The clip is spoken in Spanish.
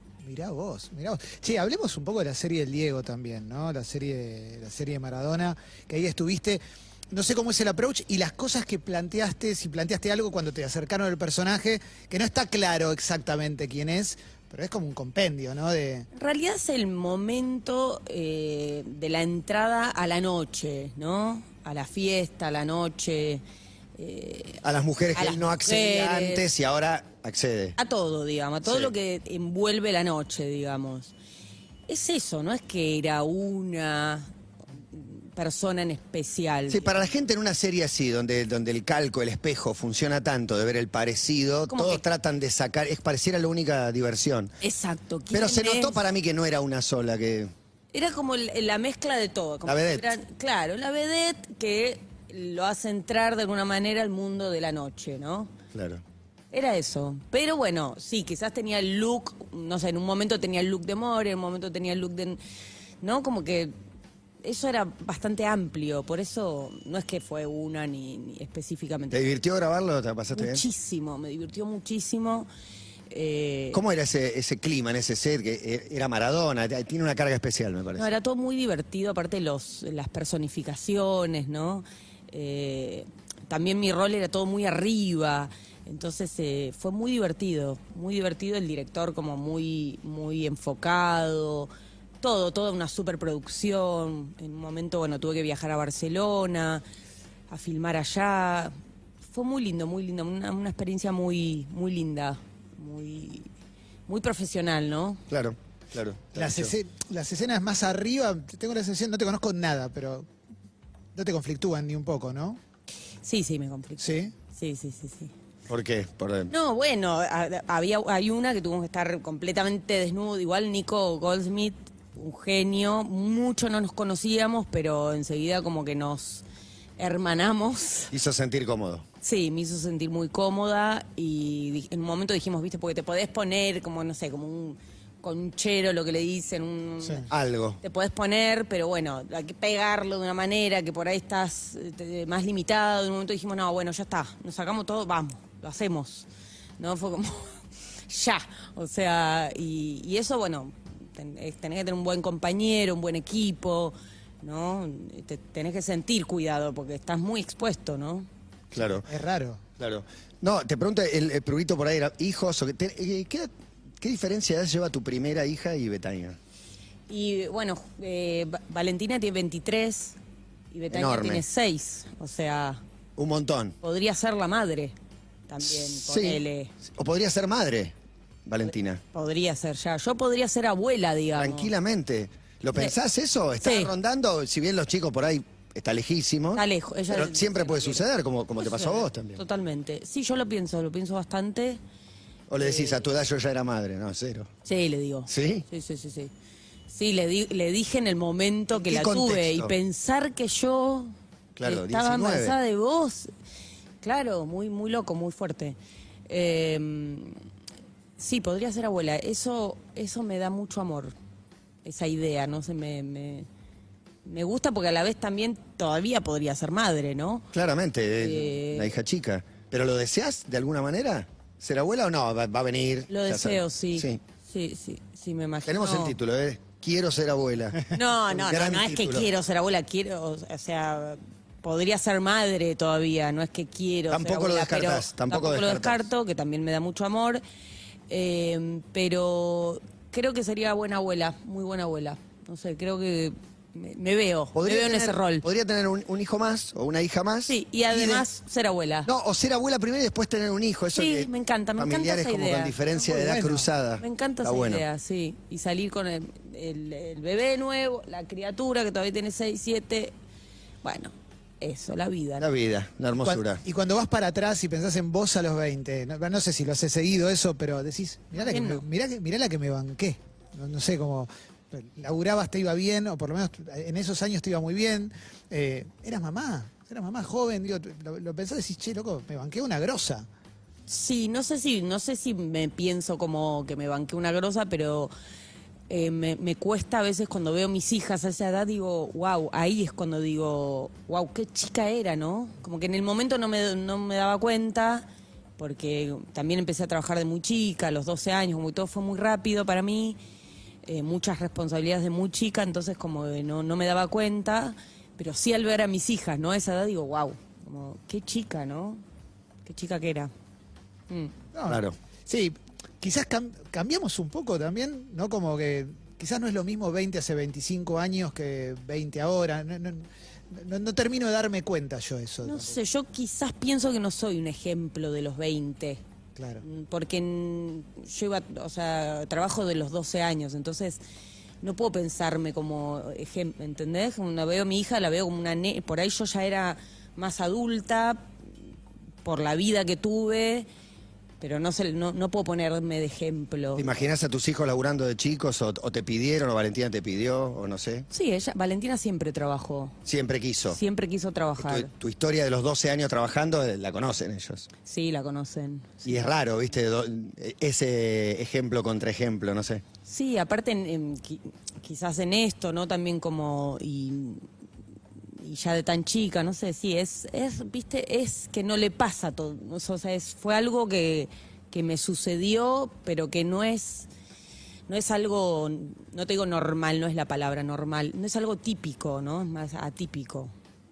Mirá vos, mirá vos. Che, hablemos un poco de la serie del Diego también, ¿no? La serie, la serie de Maradona, que ahí estuviste. No sé cómo es el approach y las cosas que planteaste, si planteaste algo cuando te acercaron al personaje, que no está claro exactamente quién es, pero es como un compendio, ¿no? De, En realidad es el momento eh, de la entrada a la noche, ¿no? A la fiesta, a la noche, eh, A las mujeres A que las él no accedía mujeres. antes y ahora accede. a todo, digamos, a todo Sí. lo que envuelve la noche, digamos. Es eso, no es que era una persona en especial. Sí, para la gente en una serie así, donde, donde el calco, el espejo funciona tanto, de ver el parecido, Como todos que- tratan de sacar, es pareciera la única diversión. Exacto. ¿quién Pero se notó es? para mí que no era una sola, que Era como el- la mezcla de todo. Como La si vedette. fueran- claro, la vedette que lo hace entrar de alguna manera al mundo de la noche, ¿no? claro, Era eso. Pero bueno, sí, quizás tenía el look, no sé, en un momento tenía el look de More, en un momento tenía el look de... ¿No? Como que eso era bastante amplio, por eso no es que fue una ni, ni ¿Te específicamente. divirtió grabarlo? ¿Te la pasaste bien? Muchísimo, me divirtió muchísimo. Eh, ¿Cómo era ese, ese clima en ese set? Que eh, era Maradona, t- tiene una carga especial, me parece. No, era todo muy divertido, aparte los, las personificaciones, ¿no? Eh, también mi rol era todo muy arriba. Entonces eh, fue muy divertido, muy divertido el director como muy, muy enfocado, todo, toda una superproducción. En un momento, bueno, tuve que viajar a Barcelona, a filmar allá. Fue muy lindo, muy lindo, una, una experiencia muy, muy linda, muy, muy profesional, ¿no? Claro, claro. las, Claro. esce- las escenas más arriba, tengo la sensación, no te conozco nada, pero no te conflictúan ni un poco, ¿no? Sí, sí, me conflictó. Sí. Sí, sí, sí, sí. ¿Por qué? Por, eh, No, bueno, a- había, hay una que tuvo que estar completamente desnudo. Igual Nico Goldsmith, un genio. Mucho no nos conocíamos, pero enseguida como que nos hermanamos. Hizo sentir cómodo. Sí, me hizo sentir muy cómoda y di- en un momento dijimos, viste, porque te podés poner como, no sé, como un conchero, lo que le dicen, un, Sí. Algo. te podés poner, pero bueno, hay que pegarlo de una manera que por ahí estás eh, te- más limitado. En un momento dijimos, no, bueno, ya está, nos sacamos todo, vamos, lo hacemos. No fue como, ya. O sea, y, y eso, bueno, ten- eh, tenés que tener un buen compañero, un buen equipo, ¿no? Te- tenés que sentir cuidado porque estás muy expuesto, ¿no? Claro, Es raro. claro. No, te pregunto, el, el prurito por ahí era hijos. o que te- eh, ¿qué, ¿Qué diferencia de edad lleva tu primera hija y Betania? Y bueno, eh, Va- Valentina tiene 23 y Betania Enorme. tiene 6. O sea, Un montón. podría ser la madre también, ponele. O podría ser madre, Valentina. Podría ser ya. Yo podría ser abuela, digamos. Tranquilamente. ¿Lo pensás eso? ¿Estás Sí. rondando? Si bien los chicos por ahí está lejísimo. Está lejos, ella- pero siempre puede quiere. suceder, como, como te pasó a vos también. Totalmente. Sí, yo lo pienso, lo pienso bastante. O le decís, a tu edad yo ya era madre. No, cero. Sí, le digo. ¿Sí? Sí, sí, sí, sí. Sí, le, di- le dije en el momento que qué la tuve y contexto? pensar que yo Claro, estaba 19. embarazada de vos. Claro, muy, muy loco, muy fuerte. Eh, sí, podría ser abuela. Eso, eso me da mucho amor, esa idea, no sé, me, me, me gusta porque a la vez también todavía podría ser madre, ¿no? Claramente, eh, Eh. una hija chica. ¿Pero lo deseas de alguna manera? ¿Ser abuela o no? Va, va a venir. Lo ya deseo, sabes. sí. sí. Sí, sí, me imagino. Tenemos el título, ¿eh? Quiero ser abuela. No, Un no, no, gran no es que título. quiero ser abuela, quiero, o sea, podría ser madre todavía, no es que quiero. ser Tampoco lo abuela, pero descartás, tampoco lo descartás. descarto, que también me da mucho amor, eh, pero creo que sería buena abuela, muy buena abuela. No sé, creo que me, me veo, me Podría veo en tener- ese rol. Podría tener un, un hijo más o una hija más. Sí, y además ser abuela. de- no, o ser abuela primero y después tener un hijo. Eso Sí, que me encanta, me encanta Familiares esa como idea. con diferencia Está de edad bueno. cruzada. Me encanta Está esa bueno. idea, sí. Y salir con el, el- el bebé nuevo, la criatura que todavía tiene 6, 7. Bueno, eso, la vida. La vida, la Cuan- hermosura. y cuando vas para atrás y pensás en vos a los 20, no, no sé si lo haces seguido eso, pero decís, mirá la que, También me, no. mirá que- mirá la que me banqué. No, no sé cómo. Laburabas, te iba bien, o por lo menos en esos años te iba muy bien. Eh, eras mamá, eras mamá joven. Digo, lo, lo pensás y decís, che, loco, me banqué una grosa. Sí, no sé si, no sé si me pienso como que me banqué una grosa, pero eh, me, me cuesta a veces cuando veo mis hijas a esa edad, digo, wow, ahí es cuando digo, wow, qué chica era, ¿no? Como que en el momento no me, no me daba cuenta, porque también empecé a trabajar de muy chica, a los 12 años, como que todo fue muy rápido para mí, eh, muchas responsabilidades de muy chica, entonces como que no, no me daba cuenta, pero sí al ver a mis hijas, ¿no? A esa edad digo, wow, como qué chica, ¿no? Qué chica que era. Mm. No, Claro. Sí, quizás cam- cambiamos un poco también, ¿no? Como que quizás no es lo mismo 20 hace 25 años que 20 ahora. No, no- no- no termino de darme cuenta yo eso. No tampoco. sé, yo quizás pienso que no soy un ejemplo de los 20, Claro. mm, porque en- yo iba, o sea, trabajo de los 12 años, entonces no puedo pensarme como ejemplo, ¿entendés? Como Una veo a mi hija, la veo como una ne por ahí yo ya era más adulta por la vida que tuve, pero no sé, no, no puedo ponerme de ejemplo. ¿Te imaginas a tus hijos laburando de chicos o, o te pidieron o Valentina te pidió o no sé? Sí, ella, Valentina siempre trabajó, Siempre quiso. siempre quiso Tu, trabajar. tu historia de los 12 años trabajando eh, la conocen ellos. Sí, la conocen. Y es raro, ¿viste? Do- e, ese ejemplo contra ejemplo, no sé. Sí, aparte en- en qui- quizás en esto, ¿no? También como y, y ya de tan chica, no sé, sí, es, es viste, es que no le pasa todo, o sea, o sea, es, fue algo que, que me sucedió, pero que no es, no es algo, no te digo normal, no es la palabra normal, no es algo típico, ¿no? Es más atípico.